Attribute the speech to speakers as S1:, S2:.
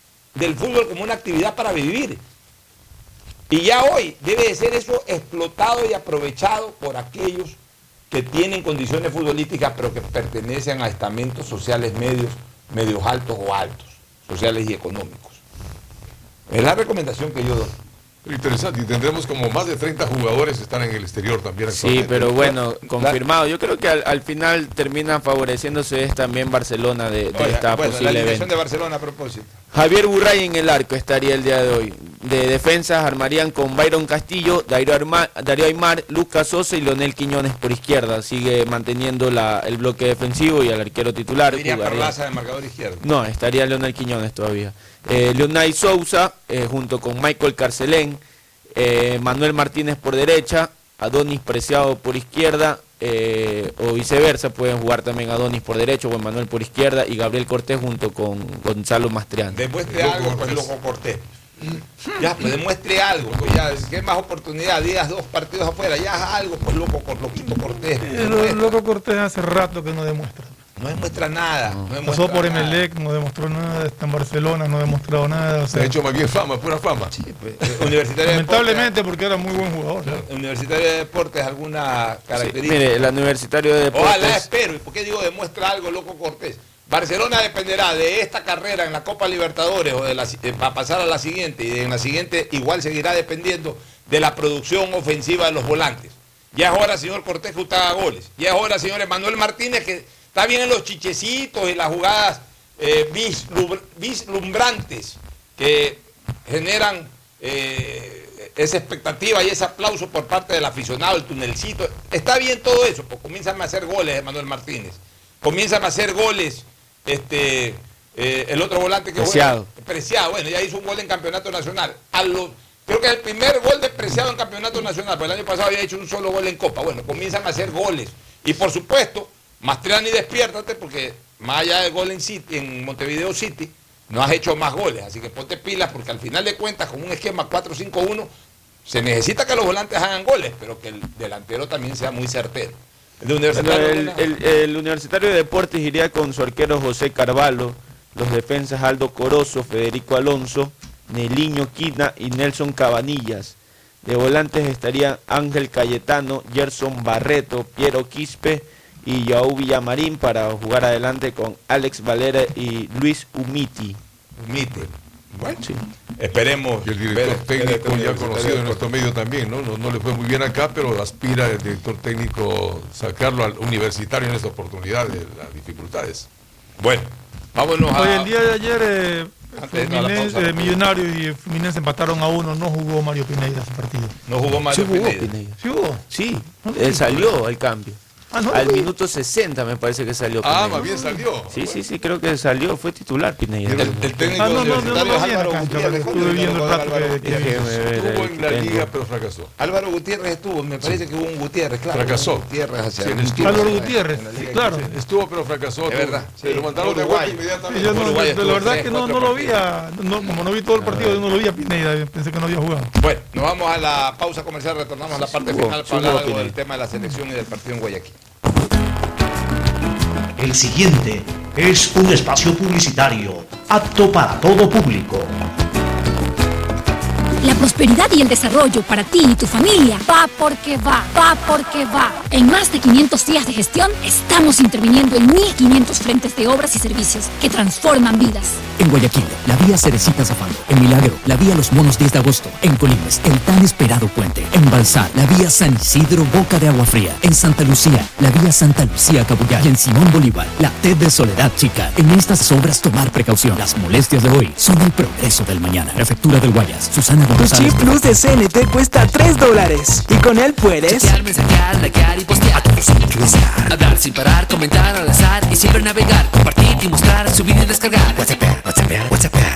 S1: del fútbol como una actividad para vivir. Y ya hoy debe de ser eso explotado y aprovechado por aquellos que tienen condiciones futbolísticas pero que pertenecen a estamentos sociales medios, medios altos o altos, sociales y económicos. Es la recomendación que yo doy.
S2: Interesante, y tendremos como más de 30 jugadores que están en el exterior también
S3: Sí, pero bueno, confirmado. Yo creo que al, al final termina favoreciéndose es también Barcelona de, de esta
S1: bueno, la
S3: posible evento.
S1: de Barcelona a propósito.
S3: Javier Burray en el arco estaría el día de hoy. De defensas armarían con Byron Castillo, Darío, Arma- Darío Aymar, Lucas Sosa y Leonel Quiñones por izquierda. Sigue manteniendo la- el bloque defensivo y al arquero titular.
S1: Perlaza de marcador izquierdo.
S3: no, estaría Leonel Quiñones todavía. Eh, Leonay Sousa, eh, junto con Michael Carcelén, eh, Manuel Martínez por derecha, Adonis Preciado por izquierda, eh, o viceversa, pueden jugar también Adonis por derecho, Juan Manuel por izquierda y Gabriel Cortés junto con Gonzalo Mastriano.
S1: Demuestre algo, pues loco Cortés. Ya, pues demuestre algo, pues ya, ¿qué más oportunidad? Días dos partidos afuera, ya algo, pues loco, loquito Cortés. demuestra.
S4: loco Cortés hace rato que no demuestra.
S1: No demuestra nada. No, demuestra
S4: Pasó por
S1: nada.
S4: Emelec, no demostró nada, está en Barcelona, no ha demostrado nada. o
S2: Se
S4: sea,
S2: ha hecho más bien fama, pura fama.
S1: Eh, Universitario de
S4: lamentablemente porque era muy buen jugador.
S1: Universitario de Deportes, alguna
S3: Sí,
S1: característica.
S3: mire, el Universitario de Deportes.
S1: Ojalá espero. ¿Y por qué digo demuestra algo, loco Cortés? Barcelona dependerá de esta carrera en la Copa Libertadores o de la, si- eh, para pasar a la siguiente y en la siguiente igual seguirá dependiendo de la producción ofensiva de los volantes. Ya es hora, señor Cortés, que usted haga goles. Ya es hora, señor Emanuel Martínez, que está bien en los chichecitos y las jugadas eh, vislum- vislumbrantes que generan eh, esa expectativa y ese aplauso por parte del aficionado, el tunelcito. Está bien todo eso, pues comienzan a hacer goles, Emanuel Martínez. Comienzan a hacer goles, este, eh, el otro volante que
S3: Preciado.
S1: juega. Preciado, bueno, ya hizo un gol en campeonato nacional. A creo que es el primer gol de Preciado en campeonato nacional, porque el año pasado había hecho un solo gol en Copa. Bueno, comienzan a hacer goles. Y por supuesto, Mastriani, despiértate, porque más allá del gol en, City, en Montevideo City, no has hecho más goles. Así que ponte pilas, porque al final de cuentas, con un esquema 4-5-1, se necesita que los volantes hagan goles, pero que el delantero también sea muy certero. El de
S3: Bueno,
S1: Universitario
S3: el,
S1: Luna-
S3: el- el Universitario de Deportes iría con su arquero José Carvalho, los defensas Aldo Corozo, Federico Alonso, Neliño Quina y Nelson Cabanillas. De volantes estarían Ángel Cayetano, Gerson Barreto, Piero Quispe y Yaú Villamarín para jugar adelante con Alex Valera y Luis Umiti.
S1: Umiti. Bueno, esperemos.
S2: Y el director
S1: ver- ver
S2: técnico
S1: este
S2: ya
S1: Universitario
S2: conocido en nuestro medio también, ¿no? ¿no? no le fue muy bien acá, pero aspira el director técnico sacarlo al universitario en esta oportunidad de las dificultades.
S1: Bueno, vámonos a...
S4: Oye, el día de ayer eh, Fluminense-
S1: pausa,
S4: eh, Millonarios y Fluminense empataron a uno, no jugó Mario Pineda ese partido.
S1: No jugó Mario
S3: Sí jugó
S1: Pineda.
S3: Pineda.
S4: ¿Sí jugó?
S3: Sí,
S4: No lo
S3: él salió al cambio.
S4: Ah, no
S3: al
S4: vi.
S3: minuto 60 me parece que salió.
S2: Ah, más bien salió.
S3: Sí, sí, sí, creo que salió, fue titular Pineda.
S1: El, el técnico
S4: Ah, no, no, no, no
S1: es Álvaro
S2: Estuvo en la liga, pero fracasó.
S1: Álvaro Gutiérrez estuvo, me parece que hubo un Gutiérrez, claro.
S2: Fracasó.
S1: Gutiérrez hacia
S2: Sí,
S1: un
S2: estuvo.
S1: tiempo
S4: Álvaro Gutiérrez,
S1: liga
S4: claro.
S2: Estuvo, pero fracasó.
S1: Es verdad,
S2: Se lo mandaron de vuelta inmediatamente.
S4: la verdad
S1: tres,
S4: que no, lo vi, como no vi todo el partido, yo no lo vi a Pineda, pensé que no había jugado.
S1: Bueno, nos vamos a la pausa comercial, retornamos a la parte final para hablar del tema de la selección y del partido en Guayaquil.
S5: El siguiente es un espacio publicitario apto para todo público.
S6: La prosperidad y el desarrollo para ti y tu familia va porque va, va porque va. En más de 500 días de gestión, estamos interviniendo en 1.500 frentes de obras y servicios que transforman vidas.
S7: En Guayaquil, la vía Cerecita Zafando. En Milagro, la vía Los Monos 10 de agosto. En Colines, el tan esperado puente. En Balsar, la vía San Isidro Boca de Agua Fría. En Santa Lucía, la vía Santa Lucía Cabullar. En Simón Bolívar, la TED de Soledad Chica. En estas obras tomar precaución. Las molestias de hoy son el progreso del mañana. Prefectura del Guayas. Susana
S8: Tu chip plus de CNT cuesta 3 dólares. Y con él puedes.
S9: Chatear, mensajear, likear y postear. A dar sin parar, comentar al azar y siempre navegar. Compartir y mostrar, subir y descargar. WhatsApp, WhatsApp, WhatsApp.